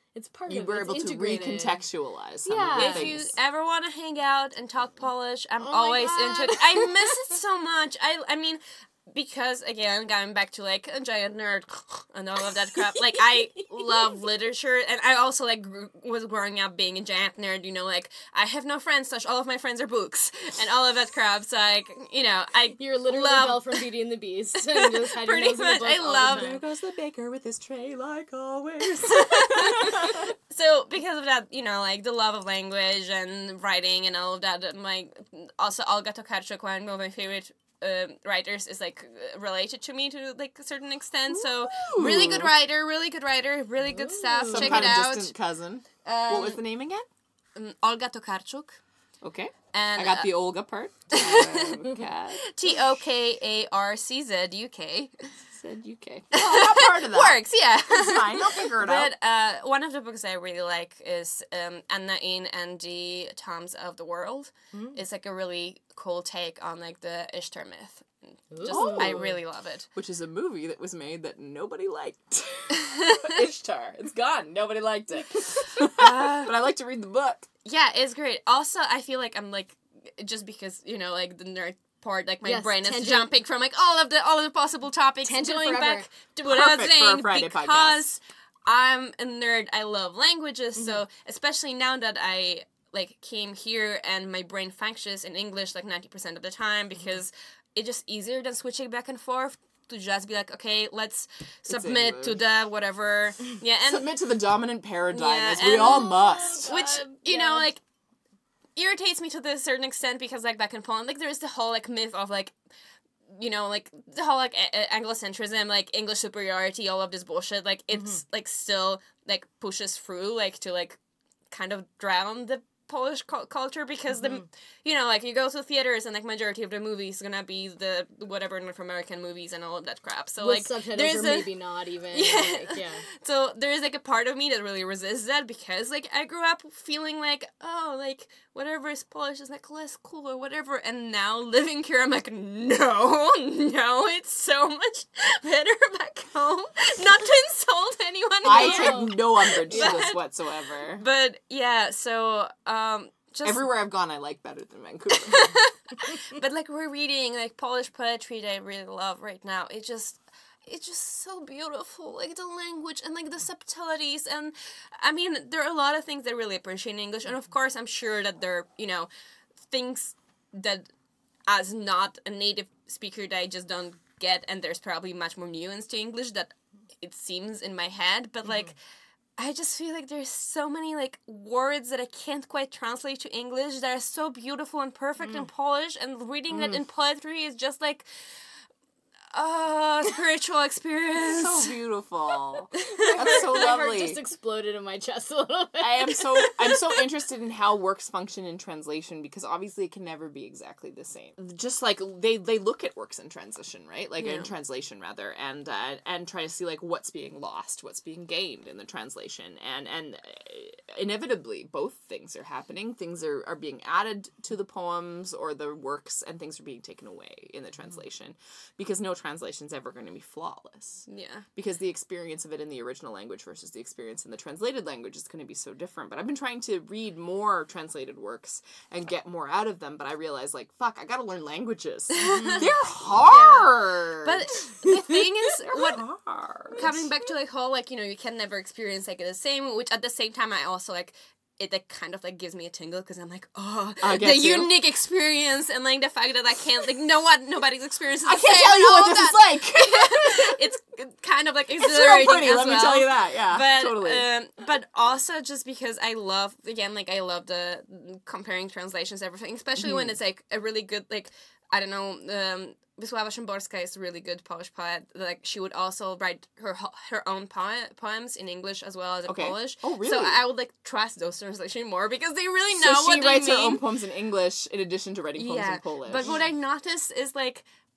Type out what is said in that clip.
it's part You of were it's able to recontextualize some Yeah. of the If things. you ever want to hang out and talk Polish, I'm Oh always into it. I miss it so much. I I mean, because again, going back to like a giant nerd and all of that crap, like I love literature, and I also like grew, was growing up being a giant nerd. You know, like I have no friends, such all of my friends are books, and all of that crap. So like, you know, I You're literally love- Belle from Beauty and the Beast. and just Pretty nose in the much, book I all the love- There goes the baker with his tray, like always. so because of that, you know, like the love of language and writing and all of that, and, like also Olga Tokarczuk, one of my favorite um writers, is like related to me to like a certain extent. So really good writer, really good writer, really good stuff. Some Check kind it of out. distant cousin. Um, what was the name again? um, Olga Tokarczuk. Okay. And I got uh, the Olga part. Okay. T O K A R C Z U K. Said UK. Well, not part of that. Works, yeah. It's fine. I'll figure it out. But uh, one of the books I really like is um, Anna In and the Toms of the World. It's like a really cool take on like the Ishtar myth. Just I really love it. Which is a movie that was made that nobody liked. Ishtar. It's gone. Nobody liked it. but I like to read the book. Yeah, it's great. Also, I feel like I'm like just because you know like the nerd part, like my Yes, brain is tangent- jumping from like all of the all of the possible topics Tangent going forever. back to what I was Perfect for a saying Friday because I'm a nerd. I love languages, so Mm-hmm. especially now that I like came here and my brain functions in English like ninety percent of the time Mm-hmm. because it's just easier than switching back and forth to just be like, okay, let's submit to the whatever. Yeah, and Submit to the dominant paradigm, Yeah, as we all must. which Uh, you know like irritates me to this certain extent because like back in Poland like there's the whole like myth of like you know like the whole like a- Anglocentrism like English superiority all of this bullshit. Like it's mm-hmm. like still like pushes through like to like kind of drown the Polish cu- culture because the you know like you go to theaters and like majority of the movies gonna be the whatever North American movies and all of that crap so With like subtitles there's a maybe not even. Yeah. Like, yeah. so there is like a part of me that really resists that because like I grew up feeling like oh like whatever is Polish is like less cool or whatever and now living here I'm like no no it's so much better back home not to insult anyone I here take no umbrage to this whatsoever. but yeah so um Um, just Everywhere I've gone, I like better than Vancouver. but like we're reading like Polish poetry that I really love right now. It just it's just so beautiful, like the language and like the subtleties and I mean there are a lot of things that I really appreciate in English and of course I'm sure that there are, you know, things that as not a native speaker that I just don't get and there's probably much more nuance to English that it seems in my head, but mm-hmm. like I just feel like there's so many like words that I can't quite translate to English that are so beautiful and perfect in mm. Polish, and reading it mm. in poetry is just like a spiritual experience. so beautiful. That's so My heart lovely. just exploded in my chest a little bit. I am so I'm so interested in how works function in translation because obviously it can never be exactly the same. Just like they they look at works in transition, right? Like Yeah. in translation rather, and uh, and try to see like what's being lost, what's being gained in the translation, and and uh, inevitably both things are happening. Things are are being added to the poems or the works, and things are being taken away in the translation because no translation is ever going to be flawless yeah. because the experience of it in the original language versus the experience in the translated language is going to be so different. But I've been trying to read more translated works and get more out of them, but I realize like fuck, I got to learn languages. Mm-hmm. They're hard. But the thing is, what hard. coming back to like whole like you know you can never experience like the same, which at the same time I also like it like kind of like gives me a tingle because I'm like oh the you. unique experience and like the fact that I can't like know what nobody's experience is I can't same tell you what this is that. like. it's kind of like it's real exhilarating pretty, let me tell you that. Yeah, but totally. um, but also just because I love again like I love the comparing translations everything especially when Mhm. it's like a really good like I don't know um Wisława Szymborska is a really good Polish poet like she would also write her her own poe- poems in English as well as in Okay. Polish Oh, really? so I would like trust those translations more because they really know so what she writes mean her own poems in English in addition to writing poems Yeah, in Polish. but what I notice is like